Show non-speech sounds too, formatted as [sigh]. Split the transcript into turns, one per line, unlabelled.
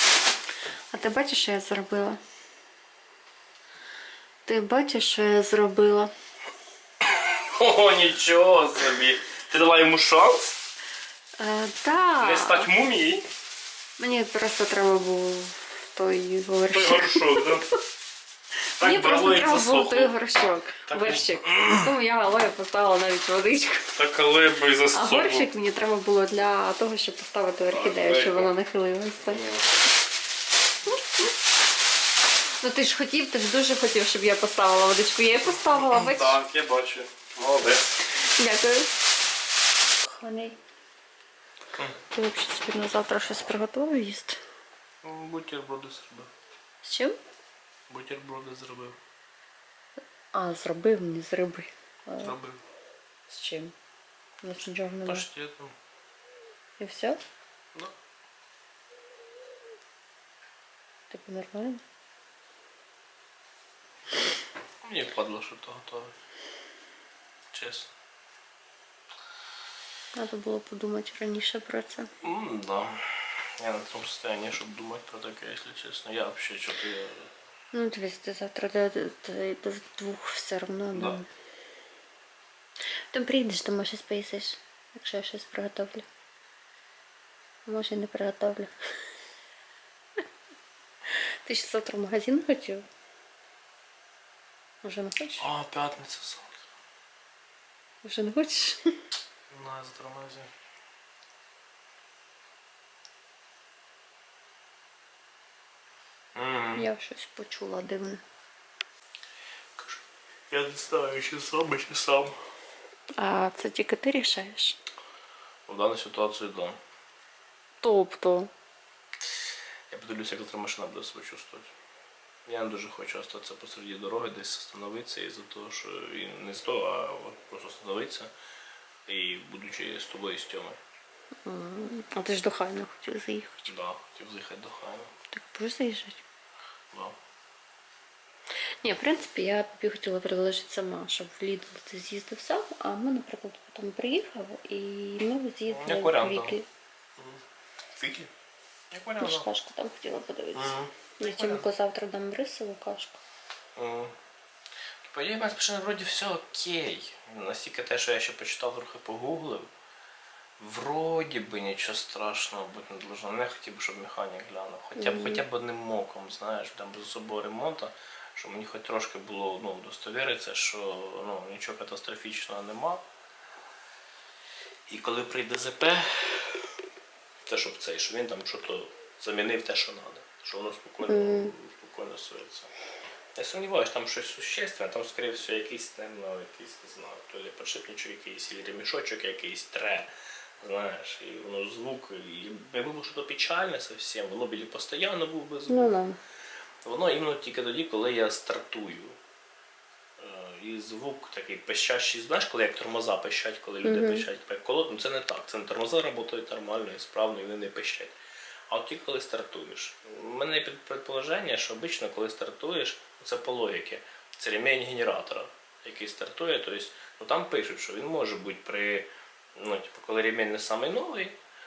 А ти бачиш, що я зробила? Ти бачиш, що я зробила?
О, нічого собі. Ти дала йому шанс
Е, так.
не стати мумією.
Мені просто треба був той
Той
горщик.
горшок, да? [laughs]
Мені
Так
просто
брало і
треба був той
засохло.
горщик.
Так
горщик. Тому я алоє поставила навіть водичку.
Так б і
А
засохло.
горщик мені треба було для того, щоб поставити орхідею, щоб вона нахилилася. Ну ти ж хотів, ти ж дуже хотів, щоб я поставила водичку. Я її поставила, бачиш?
Так, я бачу. Молодець.
Дякую. Коханий. Ти взагалі собі на завтра щось приготував їсти?
Бутерброди зробив.
З чим?
Бутерброди зробив.
А, зробив мені з риби. А,
Зробив.
З чим? Ну, ж нічого немає.
Паштетом.
І все?
Ну.
Типу нормально?
Мені падло, що то готове. Чесно.
Треба було подумати раніше про це.
Да. Я на тому состоянии, щоб думати про таке, якщо чесно. Я взагалі що ти.
Ну, дивись, ти завтра до, до, до, двох все одно.
Да.
Да. Там приїдеш, то може поїсиш, якщо я щось приготовлю. Може не приготовлю. [laughs] Ти ще завтра в магазин хотів? Вже не хочеш?
А, п'ятниця завтра.
Вже не хочеш? [laughs]
На магазин.
Я щось почула дивне.
Я не знаю, чи сам, чи сам.
А це тільки ти рішаєш?
В даній ситуації, да.
Тобто.
Я подивлюся, як завтра машина буде себе чувствувати. Я не дуже хочу остатися посереді дороги, десь остановитися із-за того, що і не з того, а от просто остановитися. І будучи з тобою з Тьомою.
А ти ж до Хайна хотів заїхати.
Да, хотів заїхати до Хайна.
Так будеш заїжджати?
Да.
Ні, в принципі, я тобі хотіла предложити сама, щоб в Lidl ти з'їздив сам, а ми, наприклад, потім приїхав і ми з'їздили в
варіант,
Віки.
Фіки? Як
Я кашку там хотіла подивитися.
Мгм.
Я Тімку завтра дам рисову кашку.
По в мене спочатку вроді все окей. Настільки те, що я ще почитав, трохи погуглив. Вроді би нічого страшного бути не должно. Не хотів би, щоб механік глянув. Хоча б хоча б одним моком, знаєш, там без особого ремонту, щоб мені хоч трошки було ну, удостовіритися, що ну, нічого катастрофічного нема. І коли прийде ЗП, те, щоб цей, що він там щось замінив те, що треба. Що воно спокійно, спокійно сується. Я сумніваюся, там щось существенне, там, скоріше всього, якийсь ну, якийсь, не знаю, то ли подшипничок якийсь, або ремішочок якийсь тре. Знаєш, і воно звук, і якби було щось печальне зовсім, воно б постійно був би звук.
Ну да.
Воно іменно тільки тоді, коли я стартую. Е, І звук такий пищащий, знаєш, коли як тормоза пищать, коли люди
Мгм.
пищать як колод, ну це не так. Це не тормоза працюють нормально і справно, і вони не пищать. А от тільки коли стартуєш. У мене є предположення, що обично, коли стартуєш, це по логіки, це ремінь генератора, який стартує, тобто, ну там пишуть, що він може бути при, ну, типу, коли ремінь не самий новий,